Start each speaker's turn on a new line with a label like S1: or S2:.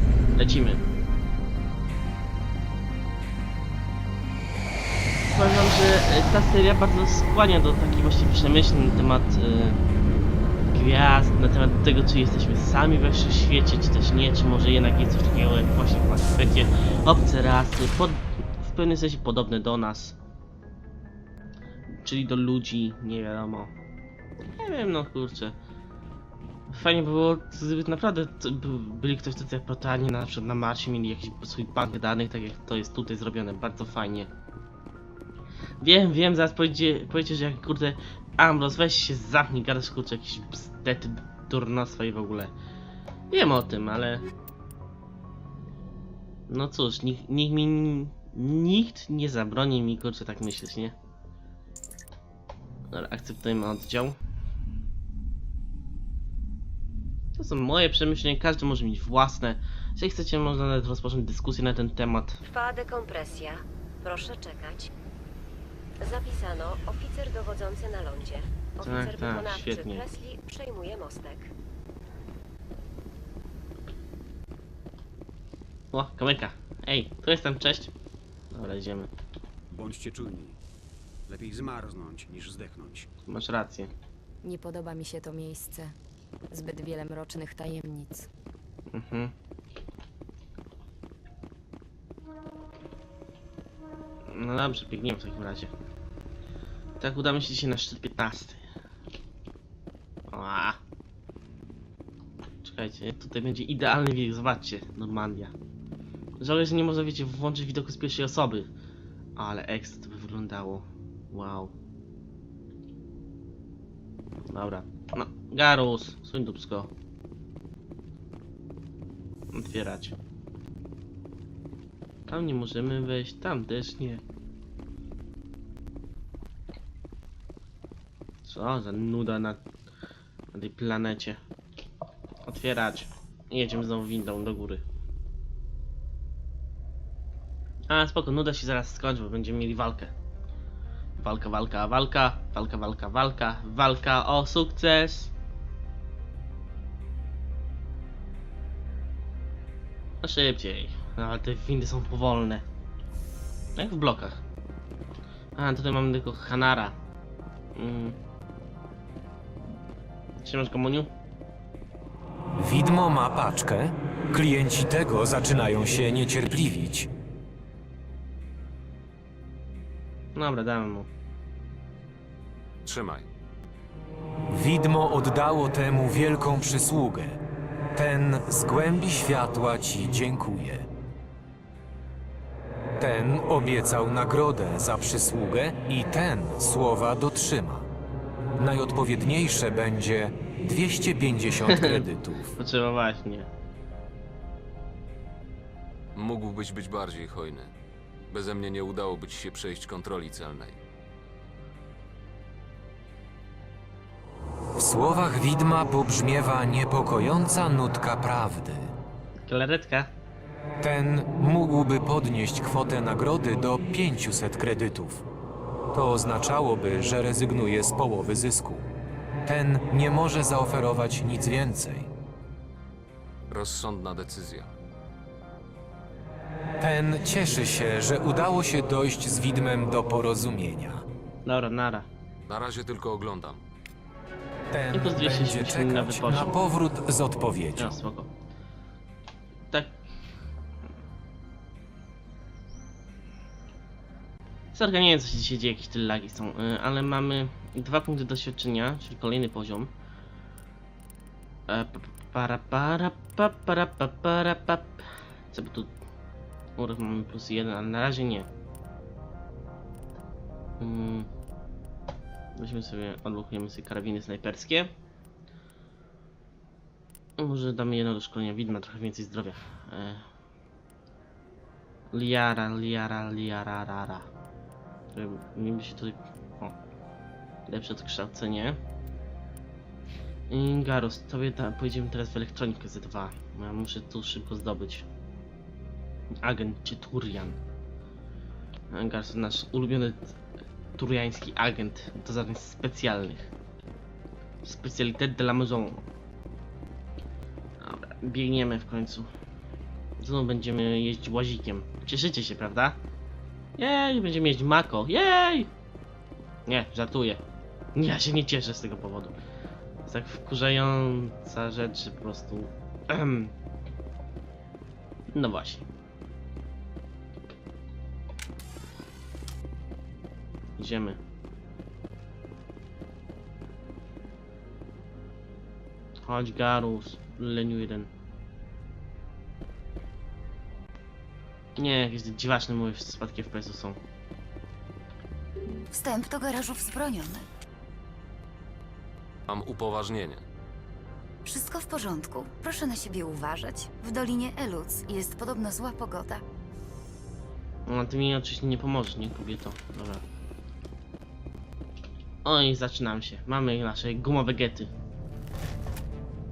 S1: Lecimy. naprawdę e, ta seria bardzo skłania do takich właśnie przemyśleń na temat e, gwiazd, na temat tego, czy jesteśmy sami we wszechświecie, czy też nie, czy może jednak jest coś takiego jak właśnie w Mass obce rasy, pod, w pewnym sensie podobne do nas, czyli do ludzi, nie wiadomo. Nie wiem, no kurczę. Fajnie by było, gdyby naprawdę byli ktoś tacy jak Protanie, na przykład na Marsie mieli jakiś swój bank danych, tak jak to jest tutaj zrobione, bardzo fajnie. Wiem, wiem, zaraz powiecie, powiecie że jak kurde Ambros, weź się zamknij, gadasz kurczę jakieś bzdety, durnostwa i w ogóle. Wiem o tym, ale... No cóż, nikt, nikt mi... Nikt nie zabroni mi kurczę tak myśleć, nie? Dobra, akceptujemy oddział. To są moje przemyślenia, każdy może mieć własne. Jeśli chcecie, można nawet rozpocząć dyskusję na ten temat.
S2: Trwa dekompresja. Proszę czekać. Zapisano oficer dowodzący na lądzie. Oficer
S1: Tak, tak,
S2: wykonawczy
S1: świetnie.
S2: Presley przejmuje mostek.
S1: O, kamyka. Ej, tu jestem, cześć. Dobra, idziemy.
S3: Bądźcie czujni. Lepiej zmarznąć niż zdechnąć.
S1: Masz rację.
S4: Nie podoba mi się to miejsce. Zbyt wiele mrocznych tajemnic.
S1: Mhm. No dobrze, biegniemy w takim razie. Tak, udamy się dzisiaj na szczyt 15. Oa. Czekajcie, tutaj będzie idealny widok, zobaczcie, Normandia. Żałuję, że nie można, wiecie, włączyć widoku z pierwszej osoby. Ale ekstra to by wyglądało. Wow. Dobra. No, Garus, suń dupsko. Otwierać. Tam nie możemy wejść, tam też nie. Co za nuda na, na tej planecie. Otwierać. Jedziemy znowu windą do góry. A spoko, nuda się zaraz skończy, bo będziemy mieli walkę. Walka, walka, walka, walka, walka, walka, walka o sukces. No szybciej. No, ale te windy są powolne. Jak w blokach. A, tutaj mamy tylko Hanara. Mm. Trzymasz komuniu?
S5: Widmo ma paczkę. Klienci tego zaczynają się niecierpliwić.
S1: Dobra, damy mu.
S6: Trzymaj.
S5: Widmo oddało temu wielką przysługę. Ten z głębi światła ci dziękuję. Ten obiecał nagrodę za przysługę i ten słowa dotrzyma. Najodpowiedniejsze będzie 250 kredytów.
S1: Potrzeba właśnie.
S6: Mógłbyś być bardziej hojny. Beze mnie nie udałoby ci się przejść kontroli celnej.
S5: W słowach widma pobrzmiewa niepokojąca nutka prawdy.
S1: Galaretka.
S5: Ten mógłby podnieść kwotę nagrody do 500 kredytów. To oznaczałoby, że rezygnuje z połowy zysku. Ten nie może zaoferować nic więcej.
S6: Rozsądna decyzja.
S5: Ten cieszy się, że udało się dojść z widmem do porozumienia.
S1: Dobra, nara.
S6: Na razie tylko oglądam.
S5: Ten
S1: I plus 200
S5: będzie
S1: na
S5: czekać na powrót z odpowiedzią.
S1: Ja, spoko. Tak. Sorka, nie wiem co się dzisiaj dzieje, jakieś tyle lagi są, y, ale mamy dwa punkty doświadczenia, czyli kolejny poziom. E, pa- Para para pa para pa para pa Co by tu... Urok mamy plus jeden, ale na razie nie. Mm. Weźmy sobie, odblokujemy sobie karabiny snajperskie. Może damy jedno do szkolenia widma, trochę więcej zdrowia. E... Liara, liara, liara, rara. Mieliby się tutaj... O. Lepsze odkształcenie. I Garus, tobie da, pojedziemy teraz w elektronikę Z2. Ja muszę tu szybko zdobyć. Agent Turian. Garus to nasz ulubiony turiański agent do zadań specjalnych. Specalité de la maison. Dobra, biegniemy w końcu. Znowu będziemy jeździć łazikiem. Cieszycie się, prawda? Jej, będziemy mieć Mako. Jej! Nie, żartuję. Ja się nie cieszę z tego powodu. Jest tak wkurzająca rzecz, po prostu... No właśnie. Idziemy. Chodź Garus, leniu jeden. Nie, jakieś dziwaczne moje spadki FPS-u są.
S7: Wstęp do garażu wzbroniony.
S6: Mam upoważnienie.
S7: Wszystko w porządku. Proszę na siebie uważać. W Dolinie Eluc jest podobno zła pogoda.
S1: No, ty mi oczywiście nie pomożesz, nie kobieto. Dobra. Oj, zaczynam się. Mamy nasze gumowe gety.